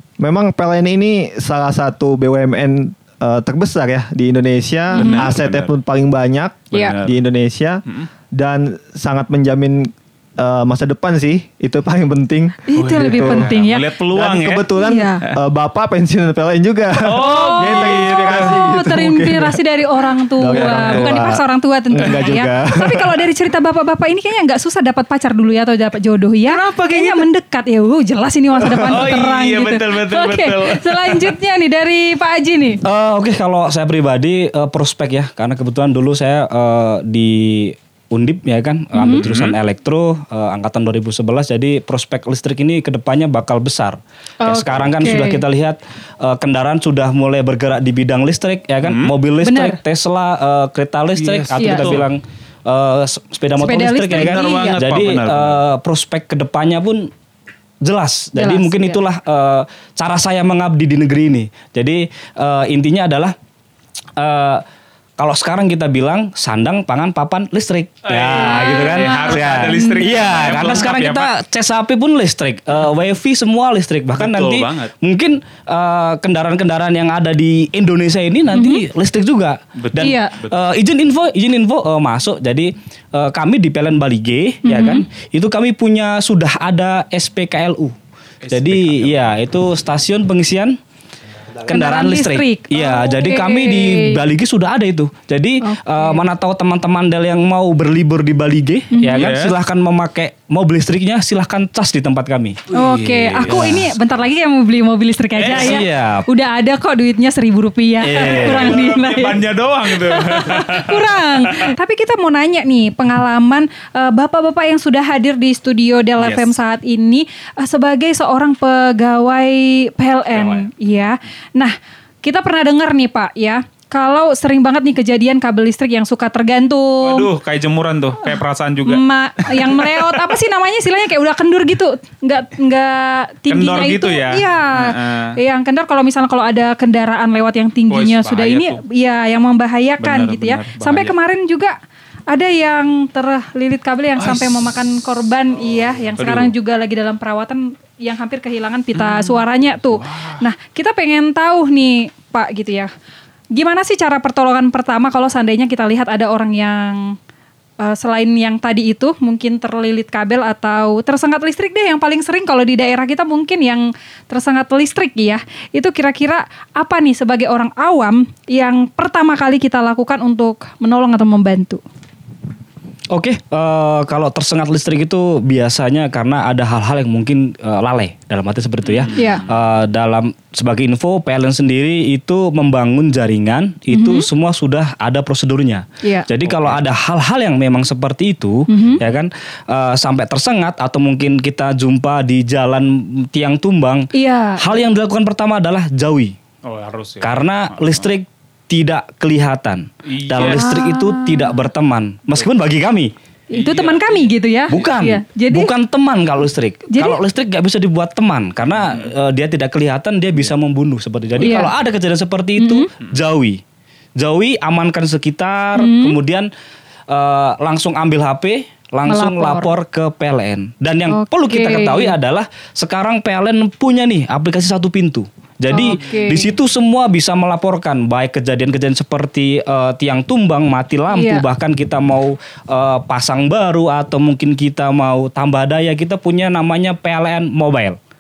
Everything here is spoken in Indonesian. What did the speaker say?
Memang PLN ini salah satu BUMN eh, terbesar ya di Indonesia, Benar, asetnya benar. pun paling banyak Iya. di Indonesia dan sangat menjamin eh, masa depan sih itu paling penting. Itu yang lebih Gitu. penting ya. Melihat peluang Dan ya. kebetulan Iya. eh, bapak pensiunan PLN juga. Oh, Jadi terinspirasi Oh, gitu terinspirasi dari orang tua. Dari orang tua. Bukan dipaksa orang tua tentunya Enggak ya. juga. Tapi kalau dari cerita bapak-bapak ini kayaknya nggak susah dapat pacar dulu ya atau dapat jodoh ya. Kenapa kayak kayaknya gitu? mendekat ya. Uh, jelas ini masa depan Oh, terang iya, gitu. betul, betul, Oke, betul. selanjutnya nih dari Pak Aji nih. Eh, Oke kalau saya pribadi eh, prospek ya karena kebetulan dulu saya eh, di Undip ya kan ambil jurusan elektro eh, angkatan 2011 jadi prospek listrik ini ke depannya bakal besar. Ya, Oke. sekarang kan sudah kita lihat eh, kendaraan sudah mulai bergerak di bidang listrik ya kan mobil listrik, Benar. Tesla, eh, kereta listrik Yes, atau iya. kita Betul. bilang se- sepeda motor Sepeda listrik, listrik, ya kan. Pak, jadi benar, benar. eh, prospek ke depannya pun jelas. Jadi Jelas, mungkin iya. itulah eh, cara saya mengabdi di negeri ini. Jadi eh, intinya adalah eh, kalau sekarang kita bilang sandang, pangan, papan, listrik. Ya, gitu kan. iya, harus Ya. ada listrik. Iya, Yang karena sekarang ya, kita cas pun listrik, Eh, wifi semua listrik. Bahkan Betul nanti banget. mungkin eh, kendaraan-kendaraan yang ada di Indonesia ini nanti listrik juga. Betul. Dan Iya. eh, izin info, izin info eh, masuk. Jadi eh, kami di PLN Bali G, ya kan, itu kami punya sudah ada SPKLU. Jadi ya itu stasiun pengisian Kendaraan kendaraan listrik. listrik. Iya, Oke. jadi kami di Bali G sudah ada itu. Jadi Oke. eh, mana tahu teman-teman Del yang mau berlibur di Bali G, ya kan, Yes. silahkan memakai mobil listriknya, silahkan cas di tempat kami. Oke, aku ini bentar lagi kayak mau beli mobil listrik aja Eh, ya. siap. Udah ada kok duitnya seribu rupiah. Iya. Kurang di Bannya doang gitu. Kurang. Tapi kita mau nanya nih pengalaman eh, bapak-bapak yang sudah hadir di studio Del Yes. FM saat ini eh, sebagai seorang pegawai PLN, ya. Nah, kita pernah dengar nih Pak ya. Kalau sering banget nih kejadian kabel listrik yang suka tergantung. Waduh, kayak jemuran tuh, kayak perasaan juga. Ma- yang meleot apa sih namanya istilahnya kayak udah kendur gitu nggak nggak tingginya Kendor itu gitu ya? iya Heeh. yang kendor kalau misalnya kalau ada kendaraan lewat yang tingginya Wah, sudah bahaya ini tuh. iya yang membahayakan Benar, gitu ya benar, sampai bahaya. kemarin juga ada yang terlilit kabel yang sampai memakan korban iya yang sekarang juga lagi dalam perawatan yang hampir kehilangan pita Hmm. suaranya tuh. Nah kita pengen tahu nih Pak gitu ya. Gimana sih cara pertolongan pertama kalau seandainya kita lihat ada orang yang Uh, selain yang tadi itu mungkin terlilit kabel atau tersengat listrik deh yang paling sering kalau di daerah kita mungkin yang tersengat listrik ya itu kira-kira apa nih sebagai orang awam yang pertama kali kita lakukan untuk menolong atau membantu Oke, eh, kalau tersengat listrik itu biasanya karena ada hal-hal yang mungkin eh, lalai dalam arti seperti itu ya. Iya. Eh, dalam sebagai info, PLN sendiri itu membangun jaringan itu semua sudah ada prosedurnya. Iya. Jadi kalau ada hal-hal yang memang seperti itu, ya kan, eh, sampai tersengat atau mungkin kita jumpa di jalan tiang tumbang, Iya. hal yang dilakukan pertama adalah jauhi. Oh, harus ya. Karena listrik tidak kelihatan Iya. dan listrik itu tidak berteman. Meskipun bagi kami itu teman kami gitu ya bukan, Iya. jadi bukan teman kalau listrik. Jadi- kalau listrik nggak bisa dibuat teman karena eh, dia tidak kelihatan, dia bisa membunuh seperti. Jadi Iya. kalau ada kejadian seperti itu, jauhi, jauhi, amankan sekitar, kemudian eh, langsung ambil HP. Langsung Melapor. lapor ke PLN. Dan yang Oke. perlu kita ketahui adalah sekarang PLN punya nih aplikasi satu pintu. Jadi Oke. di situ semua bisa melaporkan baik kejadian-kejadian seperti eh, tiang tumbang, mati lampu, Iya. bahkan kita mau eh, pasang baru atau mungkin kita mau tambah daya, kita punya namanya PLN Mobile.